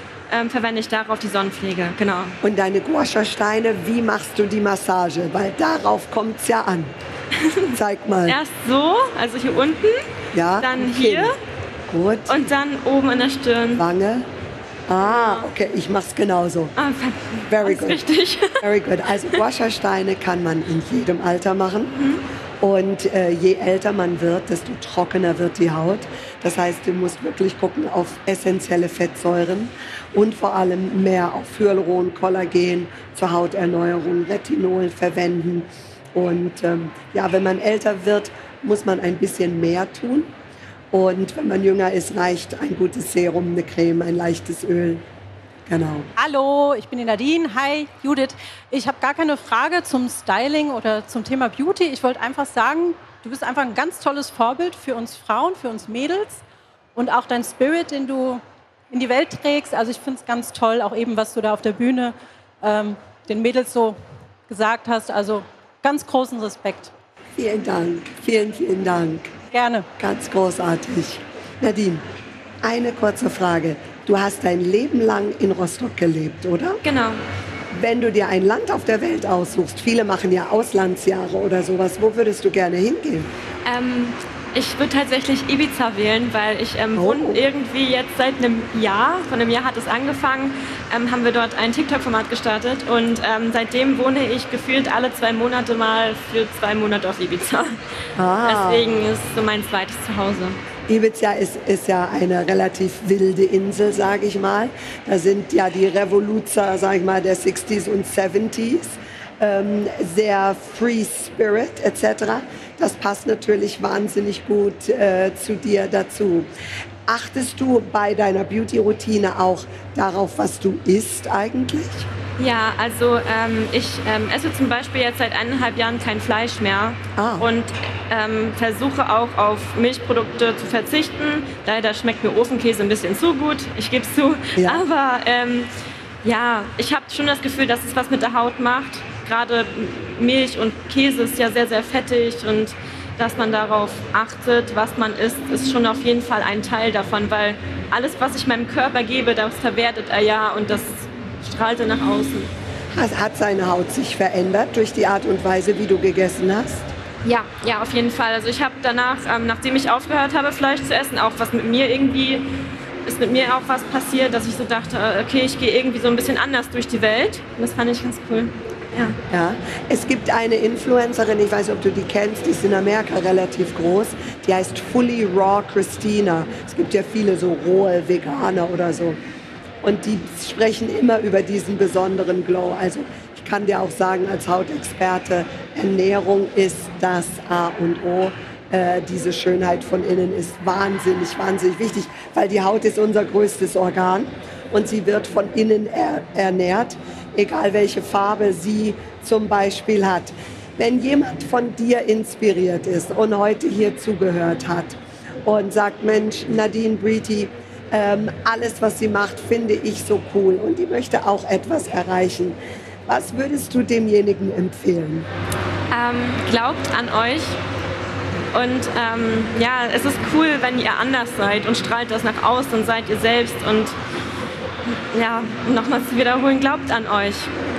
ähm, verwende ich darauf die Sonnenpflege. Genau. Und deine Goscha-Steine, wie machst du die Massage? Weil darauf kommt es ja an. Zeig mal. Erst so, also hier unten, ja, dann hier. Gut. Und dann oben in der Stirn. Wange. Ah, okay, ich mach's genauso. Ah, Very good. Richtig. Very good. Also Waschersteine kann man in jedem Alter machen. Mhm. Und äh, je älter man wird, desto trockener wird die Haut. Das heißt, du musst wirklich gucken auf essentielle Fettsäuren und vor allem mehr auf Hyaluron, Kollagen zur Hauterneuerung, Retinol verwenden. Und ähm, ja, wenn man älter wird, muss man ein bisschen mehr tun. Und wenn man jünger ist, reicht ein gutes Serum, eine Creme, ein leichtes Öl. Genau. Hallo, ich bin die Nadine. Hi, Judith. Ich habe gar keine Frage zum Styling oder zum Thema Beauty. Ich wollte einfach sagen, du bist einfach ein ganz tolles Vorbild für uns Frauen, für uns Mädels und auch dein Spirit, den du in die Welt trägst. Also ich finde es ganz toll, auch eben, was du da auf der Bühne ähm, den Mädels so gesagt hast. Also ganz großen Respekt. Vielen Dank, vielen, vielen Dank. Gerne. Ganz großartig. Nadine, eine kurze Frage. Du hast dein Leben lang in Rostock gelebt, oder? Genau. Wenn du dir ein Land auf der Welt aussuchst, viele machen ja Auslandsjahre oder sowas, wo würdest du gerne hingehen? Ähm, ich würde tatsächlich Ibiza wählen, weil ich ähm, oh. wohne irgendwie jetzt seit einem Jahr, von einem Jahr hat es angefangen, ähm, haben wir dort ein TikTok-Format gestartet und ähm, seitdem wohne ich gefühlt alle zwei Monate mal für zwei Monate auf Ibiza. Ah. Deswegen ist es so mein zweites Zuhause. Ibiza ist, ist ja eine relativ wilde Insel, sage ich mal. Da sind ja die Revoluzer, sage ich mal, der 60s und 70s. Ähm, sehr Free Spirit etc. Das passt natürlich wahnsinnig gut äh, zu dir dazu. Achtest du bei deiner Beauty-Routine auch darauf, was du isst eigentlich? Ja, also ähm, ich ähm, esse zum Beispiel jetzt seit eineinhalb Jahren kein Fleisch mehr ah. und ähm, versuche auch auf Milchprodukte zu verzichten. Leider schmeckt mir Ofenkäse ein bisschen zu gut, ich gebe es zu. Ja. Aber ähm, ja, ich habe schon das Gefühl, dass es was mit der Haut macht. Gerade Milch und Käse ist ja sehr, sehr fettig und dass man darauf achtet, was man isst, ist schon auf jeden Fall ein Teil davon, weil alles, was ich meinem Körper gebe, das verwertet er ja und das strahlte nach außen. Hat seine Haut sich verändert durch die Art und Weise, wie du gegessen hast? Ja, ja, auf jeden Fall. Also ich habe danach, ähm, nachdem ich aufgehört habe, Fleisch zu essen, auch was mit mir irgendwie, ist mit mir auch was passiert, dass ich so dachte, äh, okay, ich gehe irgendwie so ein bisschen anders durch die Welt. Und das fand ich ganz cool. Ja. ja. Es gibt eine Influencerin, ich weiß nicht, ob du die kennst, die ist in Amerika relativ groß. Die heißt Fully Raw Christina. Es gibt ja viele so rohe Veganer oder so. Und die sprechen immer über diesen besonderen Glow. Also ich kann dir auch sagen, als Hautexperte, Ernährung ist das A und O. Äh, diese Schönheit von innen ist wahnsinnig, wahnsinnig wichtig, weil die Haut ist unser größtes Organ und sie wird von innen er ernährt, egal welche Farbe sie zum Beispiel hat. Wenn jemand von dir inspiriert ist und heute hier zugehört hat und sagt, Mensch, Nadine Breety, ähm, alles, was sie macht, finde ich so cool und die möchte auch etwas erreichen. Was würdest du demjenigen empfehlen? Ähm, glaubt an euch und ähm, ja, es ist cool, wenn ihr anders seid und strahlt das nach außen und seid ihr selbst und ja, nochmal zu wiederholen, glaubt an euch.